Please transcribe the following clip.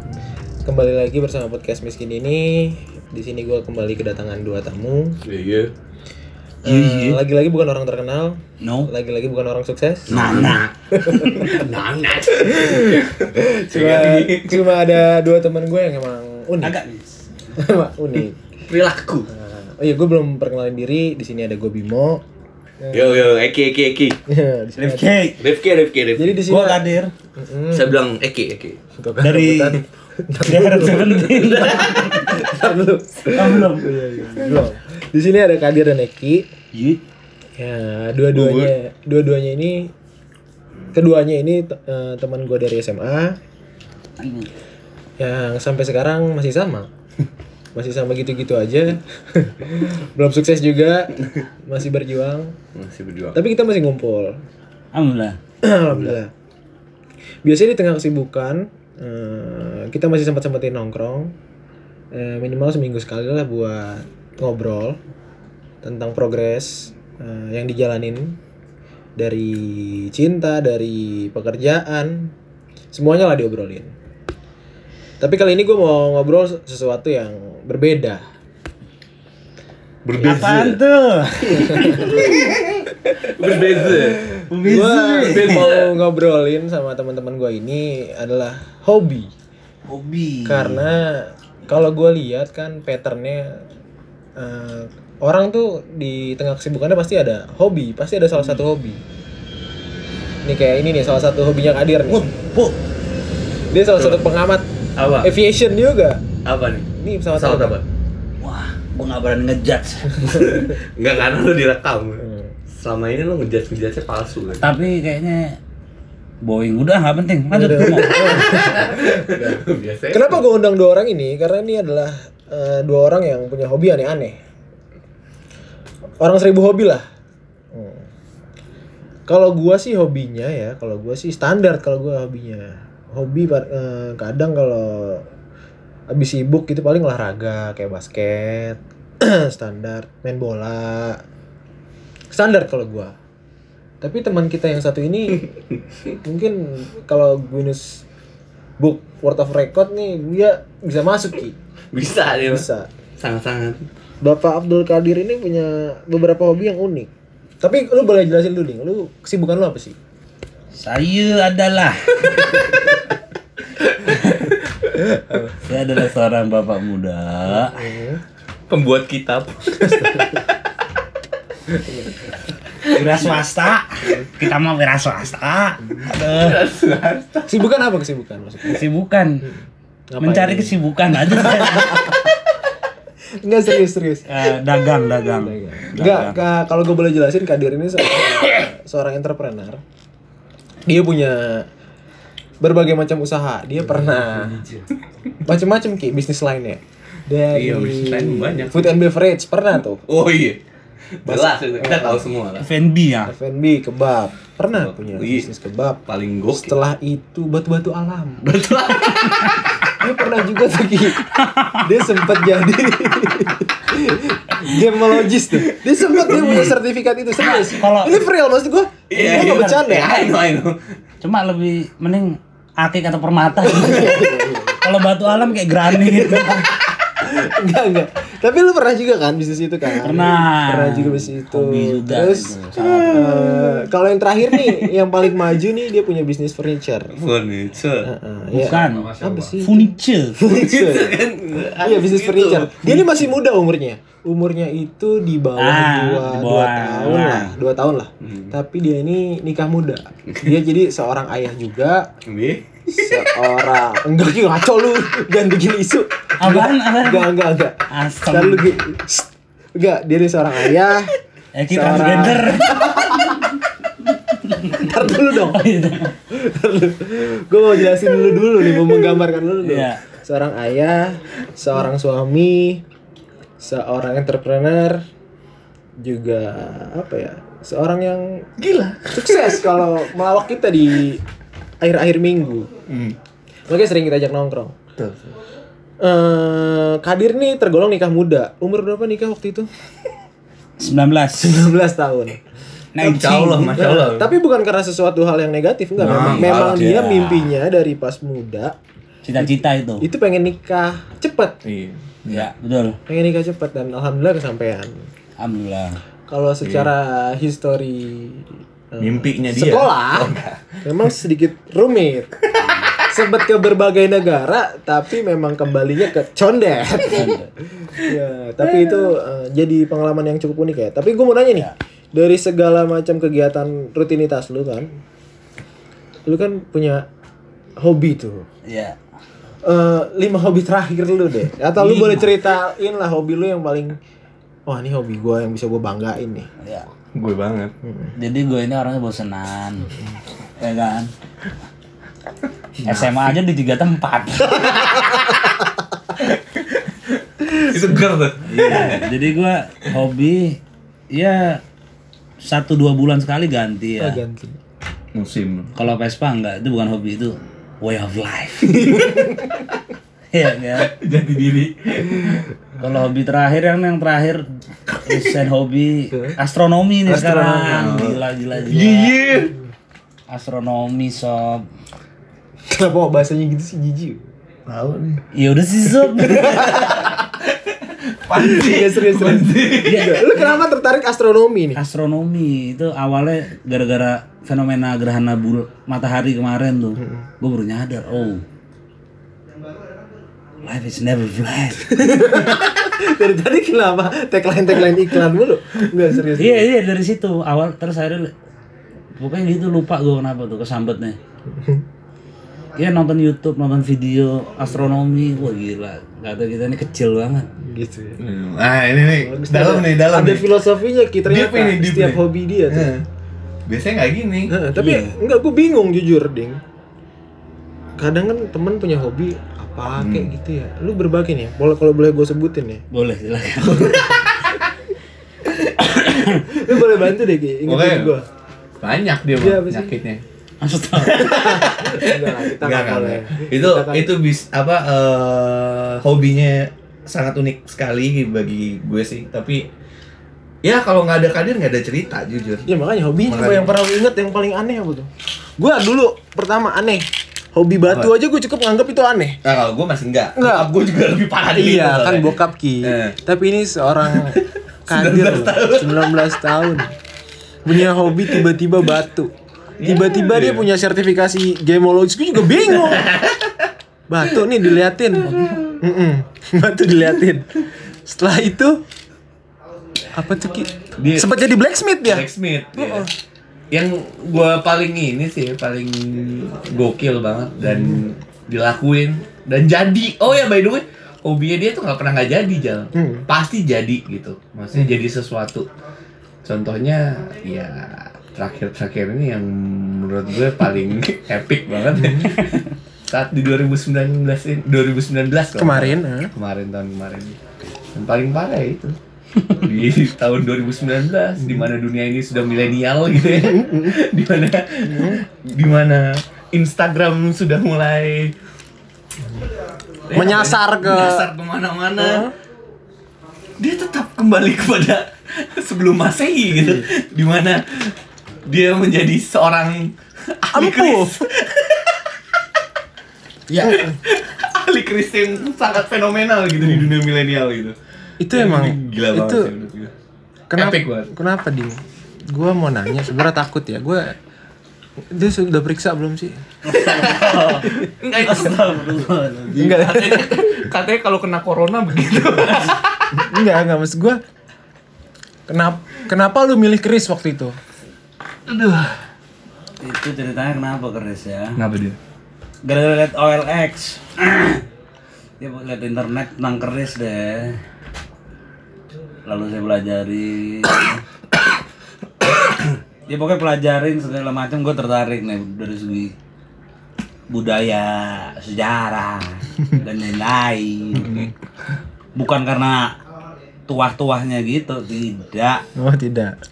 Kembali lagi bersama podcast miskin ini. Di sini gue kembali kedatangan dua tamu. Iya. Eh, Lagi-lagi bukan orang terkenal. No. Lagi-lagi bukan orang sukses. Nana. Nana. Cuma, cuma ada dua teman gue yang emang unik. Agak gitu. Emang unik. perilaku. Nah, oh iya, gue belum perkenalin diri. Di sini ada gue Bimo. Yo yo, Eki Eki Eki. Di sini ada- Rifki. Rifki Rifki Rifki. Jadi di sini Gue hadir Mm-mm. Saya bilang Eki Eki. Tuh kan, dari rebutan. Jakarta Seventeen. Ntar dulu. Oh, belum. Iya, iya, belum. Di sini ada Kadir dan Eki. Ya, dua-duanya, dua-duanya ini, keduanya ini te- eh, teman gue dari SMA yang sampai sekarang masih sama, masih sama gitu-gitu aja, belum sukses juga, masih berjuang, Masih berjuang. tapi kita masih ngumpul, Alhamdulillah. alhamdulillah. Biasanya di tengah kesibukan eh, kita masih sempat-sempatin nongkrong, Eh, minimal seminggu sekali lah buat ngobrol tentang progres eh, yang dijalanin dari cinta, dari pekerjaan, semuanya lah diobrolin. Tapi kali ini gue mau ngobrol sesuatu yang berbeda. Apaan tuh? Berbeza. Gue Berbeza. mau ngobrolin sama teman-teman gue ini adalah hobi. Hobi. Karena kalau gue lihat kan patternnya eh, orang tuh di tengah kesibukannya pasti ada hobi, pasti ada salah Hmm. satu hobi. Ini kayak ini nih salah satu hobinya Kadir nih. Put, put. Dia salah satu pengamat Apa? aviation juga. Apa nih? Ini pesawat, Pesawat apa? Wah, gue gak berani ngejudge. Enggak karena lu direkam. Hmm. Selama ini lu ngejudge ngejudge palsu kan. Tapi kayaknya Boeing udah nggak penting. Lanjut Udah. gue mau. Biasa. Iya. Kenapa gue undang dua orang ini? Karena ini adalah eh, dua orang yang punya hobi aneh-aneh. Orang seribu hobi lah. Hmm. Kalau gua sih hobinya ya, kalau gua sih standar kalau gua hobinya. Hobi par- eh, kadang kalau habis sibuk gitu paling olahraga kayak basket, standar, main bola. Standar kalau gua. Tapi teman kita yang satu ini mungkin kalau Guinness Book World of Record nih dia bisa masuk Ki. Bisa dia. Bisa. Sangat-sangat. Bapak Abdul Kadir ini punya beberapa hobi yang unik. Tapi lu boleh jelasin dulu nih, lu kesibukan lu apa sih? Saya adalah Saya adalah seorang bapak muda Pembuat kitab. Wira swasta Kita mau wira swasta Hmm. Ah. Aduh. Kesibukan apa kesibukan maksudnya? Kesibukan Ngapain? Mencari kesibukan aja saya. Enggak serius serius. Eh, Dagang, dagang Enggak, ka- kalau gue boleh jelasin Kadir ini seorang, seorang entrepreneur. Dia punya berbagai macam usaha. Dia pernah macam-macam ki bisnis lainnya. Dari Iya, bisnis lain banyak. Food and beverage pernah tuh. Oh iya. Jelas itu. kita tahu semua lah. F&B ya F&B kebab. Pernah punya Iya. bisnis kebab. Paling gokil. Setelah itu batu-batu alam. Dia pernah juga tuh Ki. Dia sempat jadi gemologis tuh. Dia sempat dia punya sertifikat itu serius. Kalau- Ini real maksud gua. Iya, Ini iya. nggak bercanda. ya? Iya, I know, I know. Cuma lebih Mending akik atau permata Kalau batu alam kayak granit Enggak, enggak. Tapi lu pernah juga kan bisnis itu kan? Pernah. Pernah juga bisnis itu. Hobi juga gitu, Terus itu. eh, kalau yang terakhir nih, yang paling maju nih dia punya bisnis furniture. Furniture. Heeh, iya. Bukan Apa sih? Furniture Furniture. Kan, Iya bisnis gitu. furniture. Dia ini masih muda umurnya. Umurnya itu di bawah Ah, dua, di dua bawah. Hmm. tahun lah, dua tahun lah. Tapi dia ini nikah muda. Dia jadi seorang ayah juga, Bi? seorang enggak gitu ngaco lu jangan bikin isu. Apaan, apaan? Enggak enggak enggak. Asem. Ntar lu gi- Shh. enggak dia ini seorang ayah. Eh, kita Seorang- transgender Ntar dulu dong. Gue mau jelasin dulu dulu nih, mau menggambarkan dulu dulu. Iya. Seorang ayah, seorang suami, seorang entrepreneur, juga apa ya, seorang yang Gila. sukses kalau melawak kita di akhir-akhir minggu. Makanya sering kita ajak nongkrong. Eh, Kadir nih tergolong nikah muda. Umur berapa nikah waktu itu? 19 19 tahun. Nah, Insya Allah, masya Ya Allah. Tapi bukan karena sesuatu hal yang negatif enggak. Nah, memang memang enggak. dia Ya. mimpinya dari pas muda cita-cita itu. itu pengen nikah cepet, Iya. Ya, betul. pengen nikah cepet dan alhamdulillah kesampaian. Alhamdulillah. Kalau secara history eh, Mimpinya dia. sekolah memang sedikit rumit. Sempet ke berbagai negara, tapi memang kembalinya ke condet. ya, tapi itu eh, jadi pengalaman yang cukup unik ya. Tapi gue mau nanya nih, dari segala macam kegiatan rutinitas lu kan, lu kan punya hobi tuh. Ya. Eh, lima hobi terakhir lu deh atau lu boleh ceritain lah hobi lu yang paling wah ini hobi gua yang bisa gua banggain nih Ya. Gue banget. Jadi gue ini orangnya bosenan. ya kan? SMA aja di tiga tempat. Segar tuh. Iya, jadi gue hobi ya satu dua bulan sekali ganti ya. ganti Musim. Kalau Vespa enggak, itu bukan hobi itu way of life. Iya kan? Jadi diri. Kalau hobi terakhir yang yang terakhir desain hobi astronomi nih sekarang. Gila gila gila. Iya. Astronomi sob. kenapa bahasanya gitu sih jijik Tahu nih. Ya udah sih sob. Panci. Iya, serius, serius. Iya, lu kenapa tertarik astronomi nih astronomi itu awalnya gara-gara fenomena gerhana bul matahari kemarin tuh. Gue baru nyadar, oh. Life is never flat. dari tadi kenapa tagline tagline iklan mulu nggak serius Iya iya dari situ awal terus akhirnya li- pokoknya gitu lupa gue kenapa tuh kesambetnya. Iya nonton YouTube, nonton video astronomi, wah gila. Kata kita ini kecil banget. gitu ya Ah ini nih. Dalam nih, dalam ada nih. filosofinya kita ternyata Deep ini, Iya. deep setiap nih. hobi dia tuh Eh, Biasanya nggak gini. Heeh, tapi enggak gue bingung jujur ding kadang kan temen punya hobi apa Hmm. kayak gitu ya lu berbagi nih boleh kalau boleh gue sebutin ya Boleh silakan. lu boleh bantu deh Ki, ingetin Oke. gue Banyak dia Iya, bang apa sih? penyakitnya. Astro- enggak lah, kita nggak Nggak, boleh nggak. Itu Kita kan- itu bis apa eh, hobinya sangat unik sekali bagi gue sih. Tapi ya kalau nggak ada kadir nggak ada cerita jujur. ya makanya hobi apa Makanya. yang pernah lu inget yang paling aneh apa tuh gue dulu pertama aneh hobi batu aja gue cukup nganggap itu aneh Nah kalau gue masih enggak. Nggak. Bokap gue juga lebih parah dari itu iya kan soalnya. bokap ki Eh. tapi ini seorang kadir 19 tahun. 19 tahun punya hobi tiba-tiba batu Iya. tiba-tiba dia punya sertifikasi gemologis gue juga bingung batu nih diliatin Mm-mm. batu diliatin setelah itu apa tuh ki Dia- sempat jadi blacksmith dia Blacksmith ya. Yang gue paling ini sih paling gokil banget dan Mm. dilakuin dan jadi. Oh ya by the way, hobinya dia tuh nggak pernah nggak jadi jalan. Hmm. Pasti jadi gitu. Maksudnya Mm. jadi sesuatu. Contohnya ya terakhir-terakhir ini yang menurut gue paling epic Mm. banget saat di 2019 ini 2019 kalau Kemarin, nggak salah. eh. kemarin tahun kemarin yang paling parah ya itu di tahun 2019 di mana dunia ini sudah milenial gitu ya di mana di mana Instagram sudah mulai ya, Menyasar ke- menyasar kemana-mana dia tetap kembali kepada sebelum masehi gitu di mana dia menjadi seorang ahli Ampuh. keris Iya. ya ahli Kristen sangat fenomenal gitu di dunia milenial gitu. itu emang gila banget itu sih menurut gue. Kenapa? Epic banget. Kenapa Dim? Gue mau nanya, sebenarnya takut ya. Gue dia sudah periksa belum sih? Enggak itu Enggak, katanya, katanya kalau kena corona begitu. enggak, enggak mas gue. Kenapa? Kenapa lu milih keris waktu itu? Aduh. itu ceritanya kenapa keris ya? Kenapa dia? Gara-gara liat OLX. ya bu, liat internet tentang keris deh. Lalu saya pelajari. ya pokoknya pelajarin segala macam gue tertarik nih dari segi budaya, sejarah dan lain-lain. Bukan karena tuah-tuahnya gitu, tidak. Oh tidak.